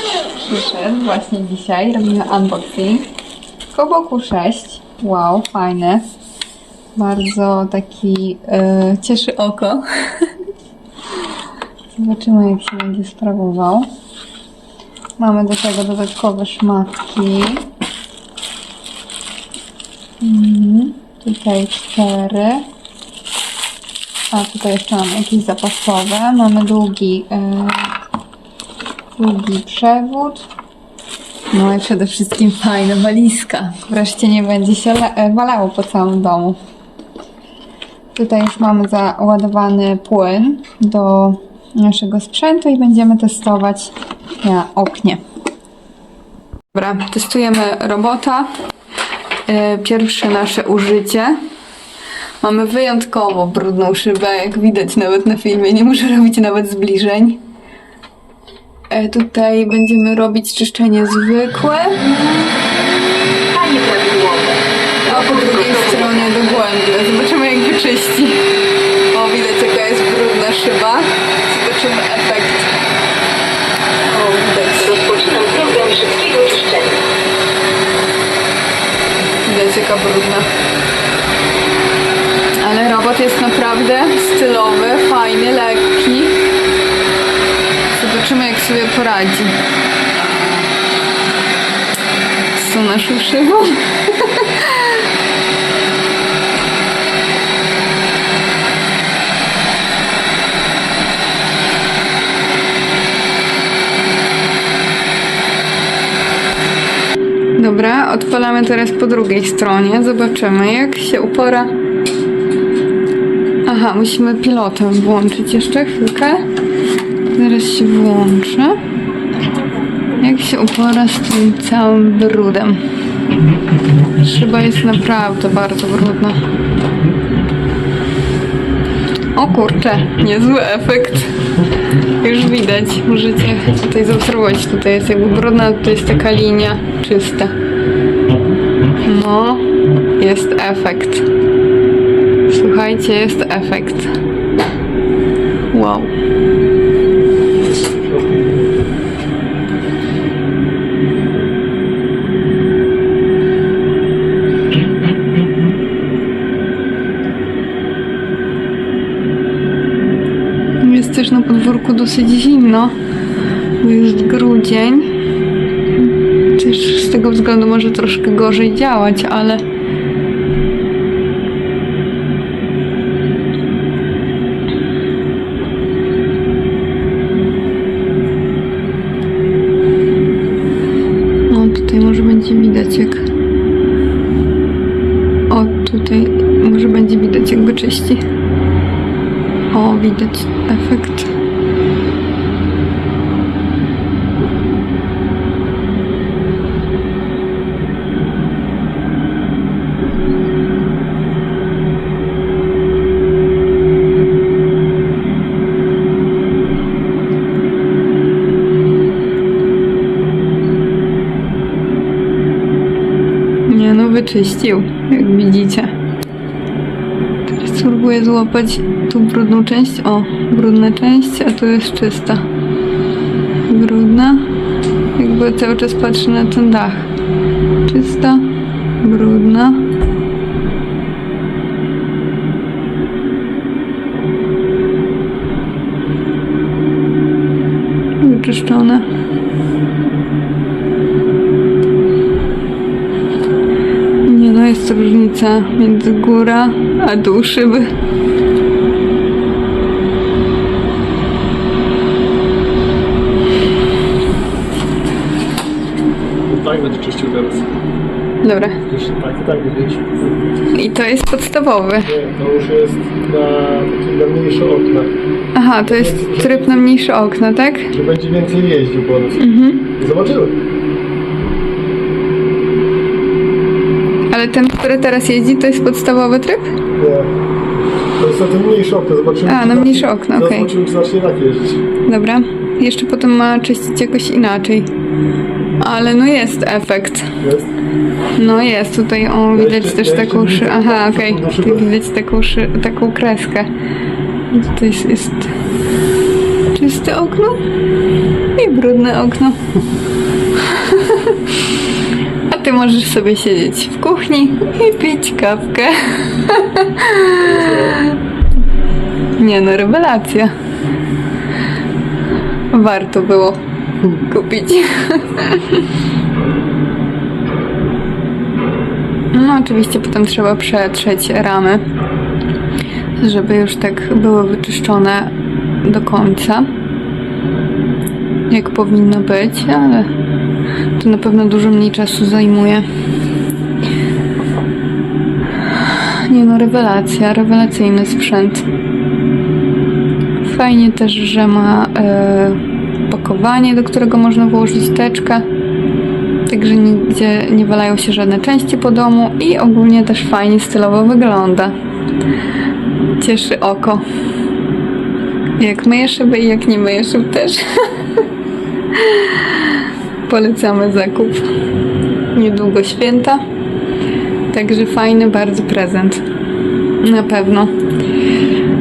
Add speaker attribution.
Speaker 1: Przyszedł właśnie dzisiaj. Robimy unboxing. Koboku 6. Wow, fajny. Bardzo taki e, cieszy oko. Zobaczymy jak się będzie sprawował. Mamy do tego dodatkowe szmatki. Mhm. Tutaj cztery. A tutaj jeszcze mamy jakieś zapasowe. Mamy długi, e, długi przewód. No i przede wszystkim fajna walizka. Wreszcie nie będzie się e, walało po całym domu. Tutaj już mamy załadowany płyn do naszego sprzętu i będziemy testować na oknie. Dobra, testujemy robota. E, Pierwsze nasze użycie. Mamy wyjątkowo brudną szybę, jak widać nawet na filmie. Nie muszę robić nawet zbliżeń. E, Tutaj będziemy robić czyszczenie zwykłe,
Speaker 2: A nieprawidłowe.
Speaker 1: a po drugiej stronie dogłębne. Zobaczymy jak wyczyści. O, widać jaka jest brudna szyba. Zobaczymy efekt. O, widać.
Speaker 2: Rozpoczynam program szybkiego czyszczenia.
Speaker 1: Widać jaka brudna. Ale robot jest naprawdę stylowy, sobie poradzi. Z tą naszą szybą. Dobra, odpalamy teraz po drugiej stronie. Zobaczymy, jak się upora. Aha, musimy pilotem włączyć jeszcze chwilkę. Zaraz się włączę. Jak się upora z tym całym brudem. Szyba jest naprawdę bardzo brudna. O kurczę, niezły efekt. Już widać, możecie tutaj zaobserwować. Tutaj jest jakby brudna, tutaj jest taka linia czysta. No, jest efekt. Słuchajcie, jest efekt. Wow. Jest też na podwórku dosyć zimno, bo jest grudzień. Też z tego względu może troszkę gorzej działać, ale będzie widać jak o tutaj może będzie widać jakby czyści. O, widać efekt. Nie no, wyczyścił, jak widzicie. Teraz spróbuję złapać tu brudną część. O, brudna część, a tu jest czysta. Brudna. Jakby cały czas patrzę na ten dach. Czysta, brudna. Wyczyszczone. Nie no, jest różnica między góra a dół szyby.
Speaker 3: Tak będzie czyścił teraz.
Speaker 1: Dobra.
Speaker 3: Jeszcze tak i tak.
Speaker 1: I to jest podstawowy.
Speaker 3: Nie, to już jest na na mniejsze okna.
Speaker 1: Aha, to jest tryb na mniejsze okna, tak?
Speaker 3: Że będzie więcej jeździł po nas.
Speaker 1: Mhm.
Speaker 3: Zobaczymy.
Speaker 1: Ale ten, który teraz jeździ, to jest podstawowy tryb?
Speaker 3: Nie. To jest na te mniejsze okna. Zobaczymy.
Speaker 1: A,
Speaker 3: czy
Speaker 1: na
Speaker 3: zacznie-
Speaker 1: mniejsze okna, okej.
Speaker 3: Zobaczymy, czy zacznie tak jeździć.
Speaker 1: Dobra. Jeszcze potem ma czyścić jakoś inaczej. Ale no jest efekt.
Speaker 3: Jest?
Speaker 1: No jest, tutaj o, widać
Speaker 3: jeszcze-
Speaker 1: też
Speaker 3: ja
Speaker 1: taką szy...
Speaker 3: widzę
Speaker 1: Aha, okej. Tutaj
Speaker 3: szybę.
Speaker 1: widać taką, szy... taką kreskę. Tutaj jest, jest czysty okno i brudne okno. Możesz sobie siedzieć w kuchni i pić kawkę. Nie no, rewelacja. Warto było kupić. No oczywiście potem trzeba przetrzeć ramy, żeby już tak były wyczyszczone do końca. Jak powinno być, ale to na pewno dużo mniej czasu zajmuje. Nie no, rewelacja, rewelacyjny sprzęt. Fajnie też, że ma e, pakowanie, do którego można włożyć teczkę. Także nigdzie nie walają się żadne części po domu i ogólnie też fajnie stylowo wygląda. Cieszy oko. Jak myję szyby i jak nie myję szyb też. Polecamy zakup. Niedługo święta. Także fajny bardzo prezent. Na pewno.